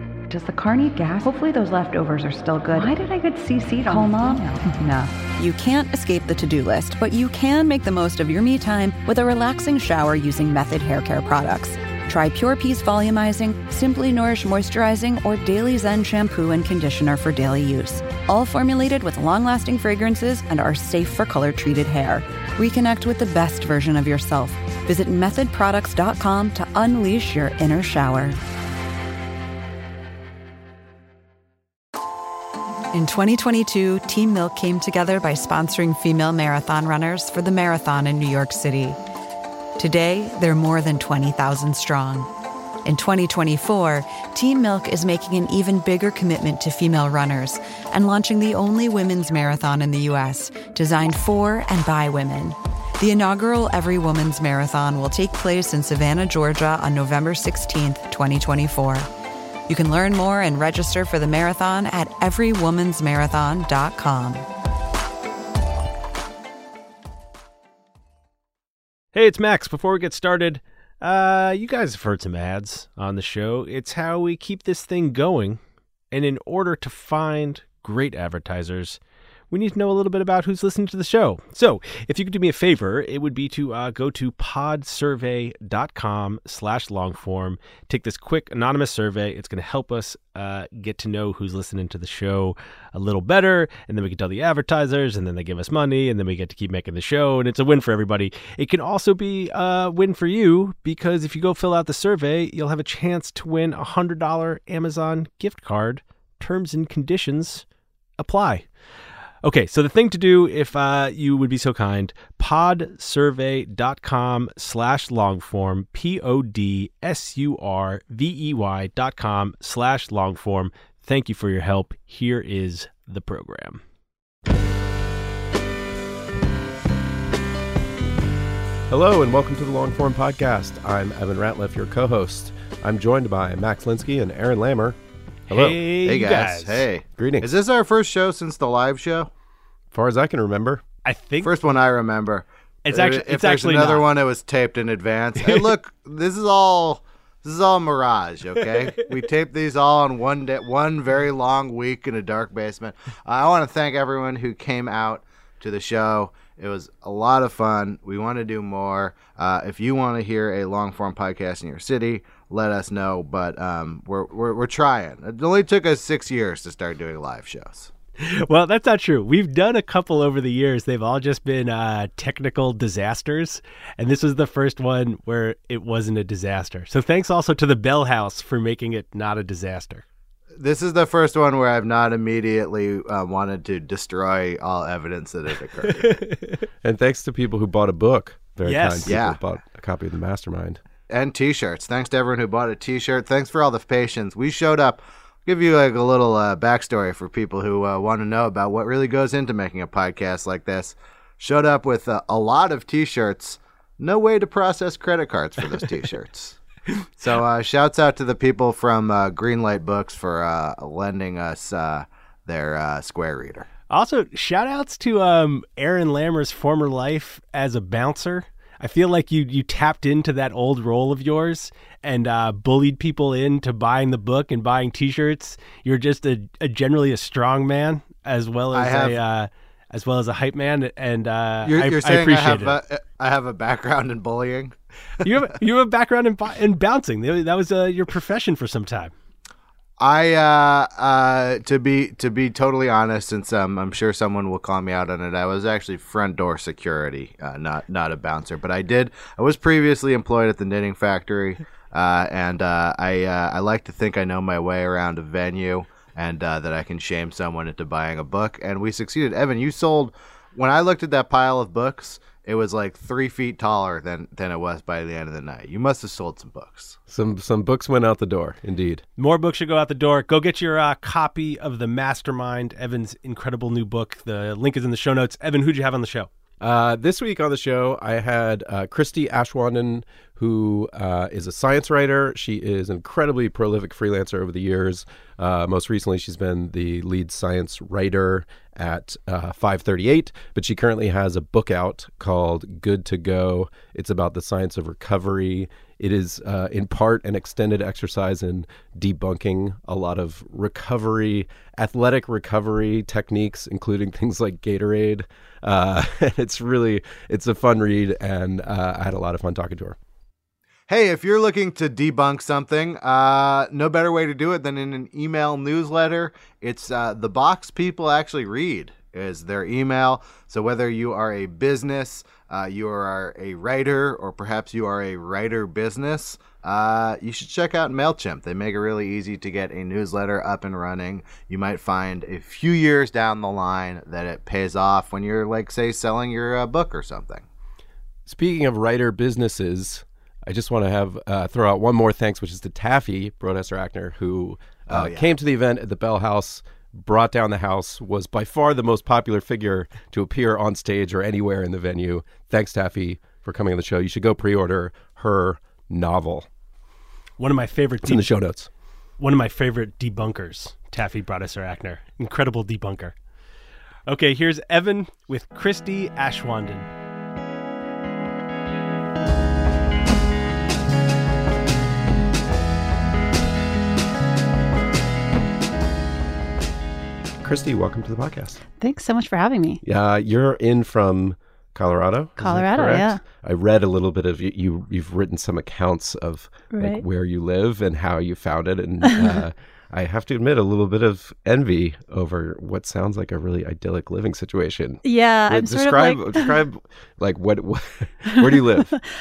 Does the car need gas? Hopefully those leftovers are still good. Why did I get CC'd on Call the mom? No. You can't escape the to do list, but you can make the most of your me time with a relaxing shower using Method Hair Care products. Try Pure Peace Volumizing, Simply Nourish Moisturizing, or Daily Zen Shampoo and Conditioner for daily use. All formulated with long lasting fragrances and are safe for color treated hair. Reconnect with the best version of yourself. Visit methodproducts.com to unleash your inner shower. In 2022, Team Milk came together by sponsoring female marathon runners for the marathon in New York City. Today, they're more than 20,000 strong. In 2024, Team Milk is making an even bigger commitment to female runners and launching the only women's marathon in the U.S. designed for and by women. The inaugural Every Woman's Marathon will take place in Savannah, Georgia on November 16th, 2024. You can learn more and register for the marathon at everywomansmarathon.com. Hey, it's Max. Before we get started, uh, you guys have heard some ads on the show. It's how we keep this thing going. And in order to find great advertisers, we need to know a little bit about who's listening to the show. So, if you could do me a favor, it would be to uh, go to podsurvey.com slash longform, take this quick anonymous survey. It's going to help us uh, get to know who's listening to the show a little better, and then we can tell the advertisers, and then they give us money, and then we get to keep making the show, and it's a win for everybody. It can also be a win for you, because if you go fill out the survey, you'll have a chance to win a $100 Amazon gift card. Terms and conditions apply. Okay, so the thing to do, if uh, you would be so kind, podsurvey.com slash longform, P-O-D-S-U-R-V-E-Y dot com slash longform. Thank you for your help. Here is the program. Hello and welcome to the Longform Podcast. I'm Evan Ratliff, your co-host. I'm joined by Max Linsky and Aaron Lammer. Hello. Hey, Hey you guys. Hey. Greetings. Is this our first show since the live show? As far as I can remember, I think First one I remember. It's Uh, actu- if it's there's actually another not. one that was taped in advance. Hey, look, this is all this is all mirage. Okay, we taped these all in one day, one very long week in a dark basement. I want to thank everyone who came out to the show. It was a lot of fun. We want to do more. Uh, if you want to hear a long form podcast in your city, let us know. But um, we're, we're we're trying. It only took us six years to start doing live shows. Well, that's not true. We've done a couple over the years. They've all just been uh, technical disasters. And this was the first one where it wasn't a disaster. So thanks also to the Bell House for making it not a disaster. This is the first one where I've not immediately uh, wanted to destroy all evidence that it occurred. and thanks to people who bought a book. Very Yes. kind people Yeah. bought a copy of the Mastermind. And T-shirts. Thanks to everyone who bought a T-shirt. Thanks for all the patience. We showed up. Give you like a little uh, backstory for people who uh, want to know about what really goes into making a podcast like this. Showed up with uh, a lot of T-shirts. No way to process credit cards for those T-shirts. so uh, shouts out to the people from uh, Greenlight Books for uh, lending us uh, their uh, Square Reader. Also, shout outs to um, Aaron Lammer's former life as a bouncer. I feel like you you tapped into that old role of yours and uh, bullied people into buying the book and buying T-shirts. You're just a, a generally a strong man as well as have- a uh, as well as a hype man, and uh, You're, I, you're I saying I, appreciate have it. a, I have a background in bullying. you have you have a background in, in bouncing. That was uh, your profession for some time. I uh uh to be to be totally honest, since um, I'm sure someone will call me out on it. I was actually front door security, uh, not not a bouncer, but I did. I was previously employed at the knitting factory, uh, and uh, I uh, I like to think I know my way around a venue, and uh, that I can shame someone into buying a book. And we succeeded. Evan, you sold. When I looked at that pile of books, it was like three feet taller than than it was by the end of the night. You must have sold some books. Some some books went out the door, indeed. More books should go out the door. Go get your uh, copy of The Mastermind, Evan's incredible new book. The link is in the show notes. Evan, who'd you have on the show? Uh, this week on the show, I had uh, Christie Aschwanden, who uh, is a science writer. She is an incredibly prolific freelancer over the years. Uh, most recently, she's been the lead science writer at uh, 538 but she currently has a book out called good to go. It's about the science of recovery. It is uh, in part an extended exercise in debunking a lot of recovery athletic recovery techniques including things like gatorade. Uh, it's really it's a fun read and uh, i had a lot of fun talking to her Hey, if you're looking to debunk something, uh, no better way to do it than in an email newsletter. It's uh, the box people actually read is their email. So whether you are a business, uh, you are a writer, or perhaps you are a writer business, uh, you should check out Mailchimp. They make it really easy to get a newsletter up and running. You might find a few years down the line that it pays off when you're, like, say, selling your uh, book or something. Speaking of writer businesses, I just want to have uh, throw out one more thanks, which is to Taffy Brodesser-Akner, who uh, Oh, yeah. came to the event at the Bell House, brought down the house, was by far the most popular figure to appear on stage or anywhere in the venue. Thanks, Taffy, for coming on the show. You should go pre-order her novel. One of my favorite It's in the show notes. one of my favorite debunkers, Taffy Brodesser-Akner. Incredible debunker. Okay, here's Evan with Christie Aschwanden. Christie, welcome to the podcast. Thanks so much for having me. Yeah, you're in from Colorado. Colorado, yeah. I read a little bit of you. you you've written some accounts of like where you live and how you found it, and uh, I have to admit a little bit of envy over what sounds like a really idyllic living situation. Yeah, Uh, I'm sort describe of like describe like what, what where do you live?